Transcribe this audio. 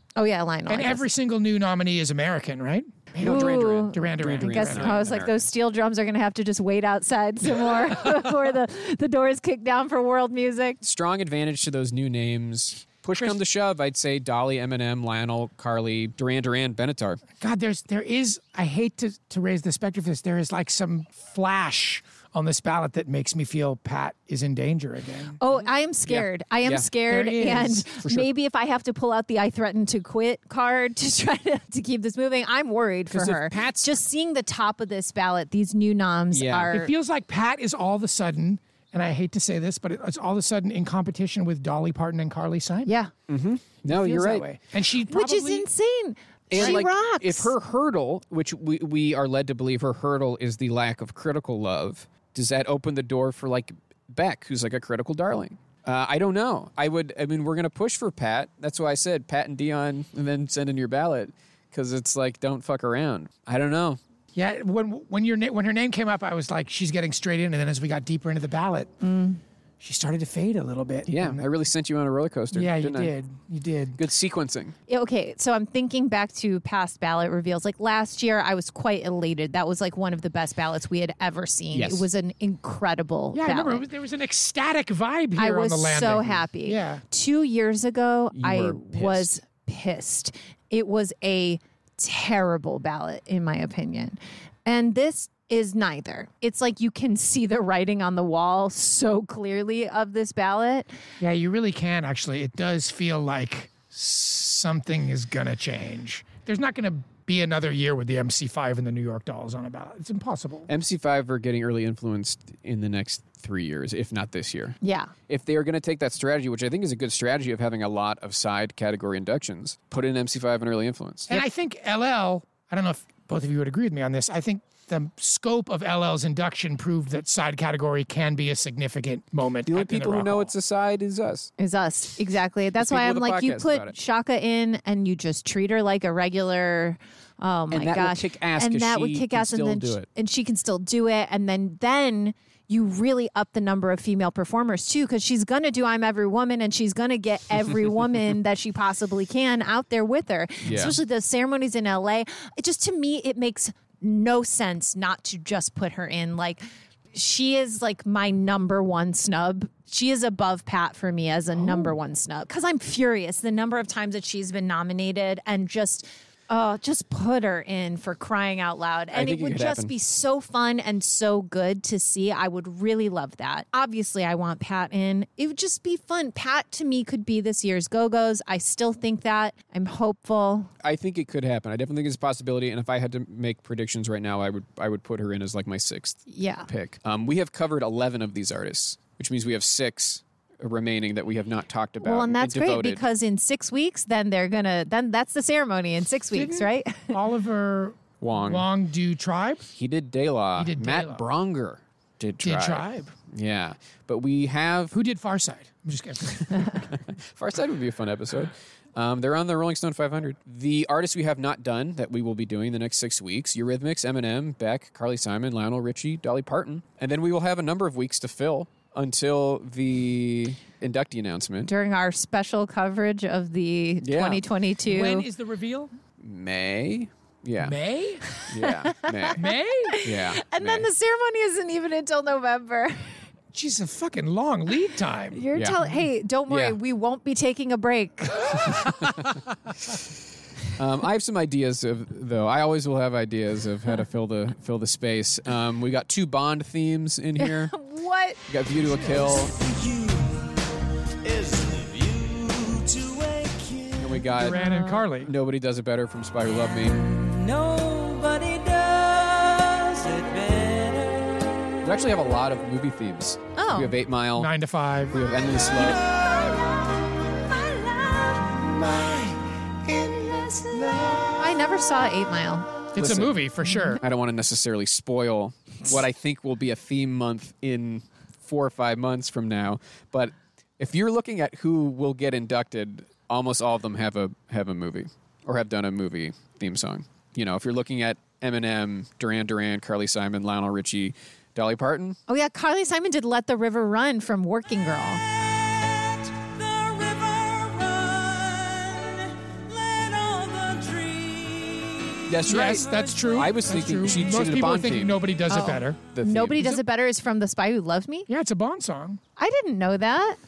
Oh, yeah, Lionel. And I guess. every single new nominee is American, right? No, Duran Duran. Ooh. Duran Duran. Duran I guess Duran. I was like, American. those steel drums are going to have to just wait outside some more before the, the doors kick down for world music. strong advantage to those new names. Push come to shove, I'd say Dolly, Eminem, Lionel, Carly, Duran Duran, Benatar. God, there's there is. I hate to to raise the specter for this. There is like some flash on this ballot that makes me feel Pat is in danger again. Oh, I am scared. I am Yeah. scared, There is, and for maybe if I have to pull out the "I threatened to quit" card to try to, to keep this moving, I'm worried for 'Cause if her. Pat's- just seeing the top of this ballot, these new noms Yeah. are. It feels like Pat is all of a sudden, and I hate to say this, but it's all of a sudden in competition with Dolly Parton and Carly Simon. yeah, oh, No, Feels you're that right. way. And she which probably, is insane. And she like, rocks. if her hurdle, which we, we are led to believe her hurdle is the lack of critical love, does that open the door for like Beck, who's like a critical darling? Uh, I don't know. I would. I mean, we're gonna push for Pat. That's why I said Pat and Dion, and then send in your ballot because it's like don't fuck around. I don't know. Yeah, when when your na- when her name came up, I was like, she's getting straight in. And then as we got deeper into the ballot, Mm. she started to fade a little bit. Yeah, And- I really sent you on a roller coaster. Mm-hmm. yeah, you didn't I? did, you did. Good sequencing. Yeah, Okay, so I'm thinking back to past ballot reveals. Like last year, I was quite elated. That was like one of the best ballots we had ever seen. Yes. It was an incredible. Yeah, I ballot. remember it was, there was an ecstatic vibe here I on was the landing. so happy. Yeah. Two years ago, I were was pissed. It was a terrible ballot, in my opinion. And this is neither. It's like you can see the writing on the wall so clearly of this ballot. Yeah, you really can actually. It does feel like something is gonna change. There's not gonna be another year with the MC5 and the New York Dolls on a ballot. It's impossible. MC5 are getting early influenced in the next three years, if not this year. Yeah. If they are going to take that strategy, which I think is a good strategy of having a lot of side category inductions, put in MC5 and early influence. And I think LL, I don't know if both of you would agree with me on this. I think the scope of LL's induction proved that side category can be a significant moment. The only at- in people who Rock know Hall. it's a side is us. Is us exactly. That's why I'm people with a like, you podcast about put it. Shaka in, and you just treat her like a regular. Oh my And that would gosh! kick ass and 'cause that would she kick can ass, and still then do sh- it. and she can still do it, and then then you really up the number of female performers too, because she's gonna do "I'm Every Woman" and she's gonna get every woman that she possibly can out there with her. Yeah. Especially the ceremonies in LA. It just to me, it makes no sense not to just put her in like she is like my number one snub. She is above Pat for me as a number one snub because I'm furious the number of times that she's been nominated and just. Oh, just put her in for crying out loud. And think it it would could just happen. be so fun and so good to see. I would really love that. Obviously, I want Pat in. It would just be fun. Pat to me could be this year's Go Go's. I still think that. I'm hopeful. I think it could happen. I definitely think it's a possibility. And if I had to make predictions right now, I would I would put her in as like my sixth Yeah. pick. Um, we have covered eleven of these artists, which means we have six remaining that we have not talked about. Well, and that's great uh, devoted. because in six weeks, then they're gonna. Then that's the ceremony in 6 weeks, right? Oliver Wong. Wong Do Tribe he did Dayla. He did Matt Dayla. Bronger did did Tribe. Tribe. Yeah, but we have Who did Farside? I'm just kidding. Farside would be a fun episode. Um, they're on the Rolling Stone 500. The artists we have not done that we will be doing the next six weeks: Eurythmics, Eminem, Beck, Carly Simon, Lionel Richie, Dolly Parton, and then we will have a number of weeks to fill until the inductee announcement. During our special coverage of the Yeah. 2022. when is the reveal? May, yeah, May? yeah, May, May? yeah, and then May. the ceremony isn't even until November. Jeez, a fucking long lead time. You're Yeah. telling, hey, don't worry, Yeah. we won't be taking a break. Um, I have some ideas of though. I always will have ideas of how to fill the fill the space. Um, we got two Bond themes in here. what? We got View to a Kill, and we got Duran and Carly. Nobody Does It Better from Spy Who Loved Me. Nobody does it better. We actually have a lot of movie themes. Oh. We have Eight Mile. Nine to five. We have Endless Love. I never saw Eight Mile. It's Listen. a movie for sure. I don't want to necessarily spoil what I think will be a theme month in four or five months from now, but if you're looking at who will get inducted, almost all of them have a have a movie or have done a movie theme song. You know, if you're looking at Eminem, Duran Duran, Carly Simon, Lionel Richie, Dolly Parton, Oh, yeah, Carly Simon did Let the River Run from Working Girl. Let the river run. Let all the dreams. That's right. Yes, that's true. I was That's thinking true. she- she Most did a people are Bond thinking theme. nobody does Oh. it better. the theme. Nobody Does It Better is from The Spy Who Loved Me. Yeah, it's a Bond song. I didn't know that.